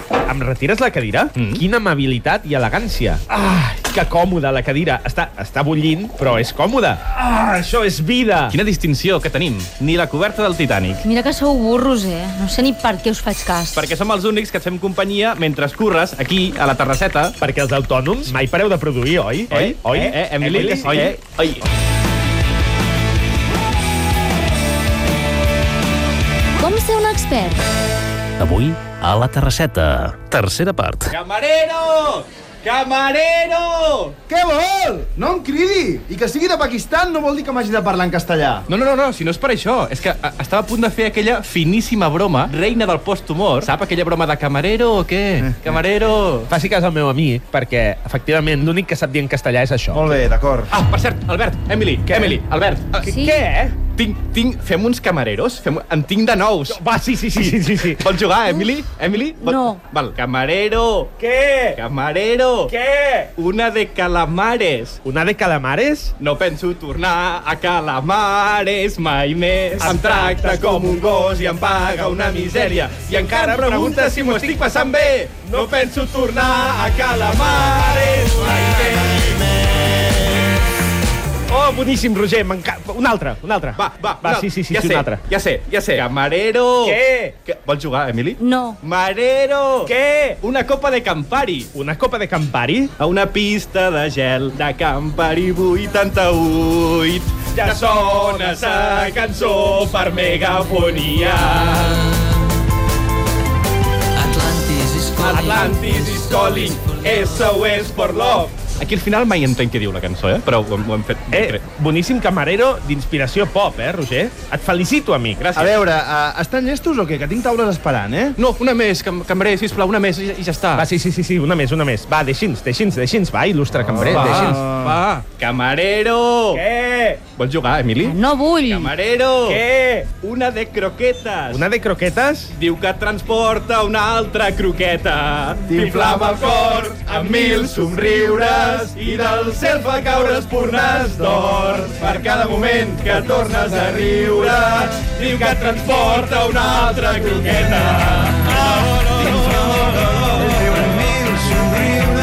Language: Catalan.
em retires la cadira? Mm. Quina amabilitat i elegància. Ah, que còmoda la cadira. Està, està bullint, però és còmoda. Ah, això és vida. Quina distinció que tenim. Ni la coberta del Titanic. Mira que sou burros, eh? No sé ni per què us faig cas. Perquè som els únics que et fem companyia mentre curres aquí, a la terrasseta. Perquè els autònoms mai pareu de produir, oi? Oi? Oi? Eh, Emily? que sí, Oi? eh? Oi? Com ser un expert? Avui, a la terrasseta. Tercera part. Camarero! Camarero! Què vol? No em cridi! I que sigui de Pakistan no vol dir que m'hagi de parlar en castellà. No, no, no, no, si no és per això. És que a, estava a punt de fer aquella finíssima broma, reina del posthumor. Sap aquella broma de camarero o què? Camarero! Eh, Faci cas al meu amic, perquè, efectivament, l'únic que sap dir en castellà és això. Molt bé, d'acord. Ah, per cert, Albert, Emily, Què? Emily, Albert. eh, Sí. Què? Tinc, tinc, fem uns camareros? Fem, en tinc de nous. Va, sí, sí, sí, sí, sí. sí. Vols jugar, Emily? Emily? Vol- No. Val, camarero! Què? Camarero! Què? Una de calamares. Una de calamares? No penso tornar a calamares mai més. Em tracta com un gos i em paga una misèria. I encara em pregunta si m'ho estic passant bé. No penso tornar a calamares mai més. Oh, boníssim, Roger, m'encanta. Un altre, un altre. Va, va, va no, sí, sí, sí, ja sí, sé, un altre. Ja sé, ja sé. Camarero! Què? Que... Vols jugar, Emili? No. Marero! Què? Una copa de Campari. Una copa de Campari? A una pista de gel de Campari 88 Ja sona sa cançó per megafonia. Atlantis is calling. SOS for love. Aquí al final mai entenc què diu la cançó, eh? Però ho, hem- ho hem fet... Eh, boníssim camarero d'inspiració pop, eh, Roger? Et felicito, amic. A veure, uh, estan llestos o què? Que tinc taules esperant, eh? No, una més, cam cambrer, sisplau, una més i, i ja està. Va, sí, sí, sí, sí, una més, una més. Va, deixi'ns, deixi'ns, deixi'ns. Va, il·lustre cambrer, Ah, va, deixi'ns. va. Camarero! Què? Vols jugar, Emili? No vull. Camarero! Què? Una de croquetes. Una de croquetes? Diu que transporta una altra croqueta. T'inflama el cor amb mil somriures i del cel fa caure espurnades d'or. Per cada moment que tornes a riure, diu que transporta una altra croqueta.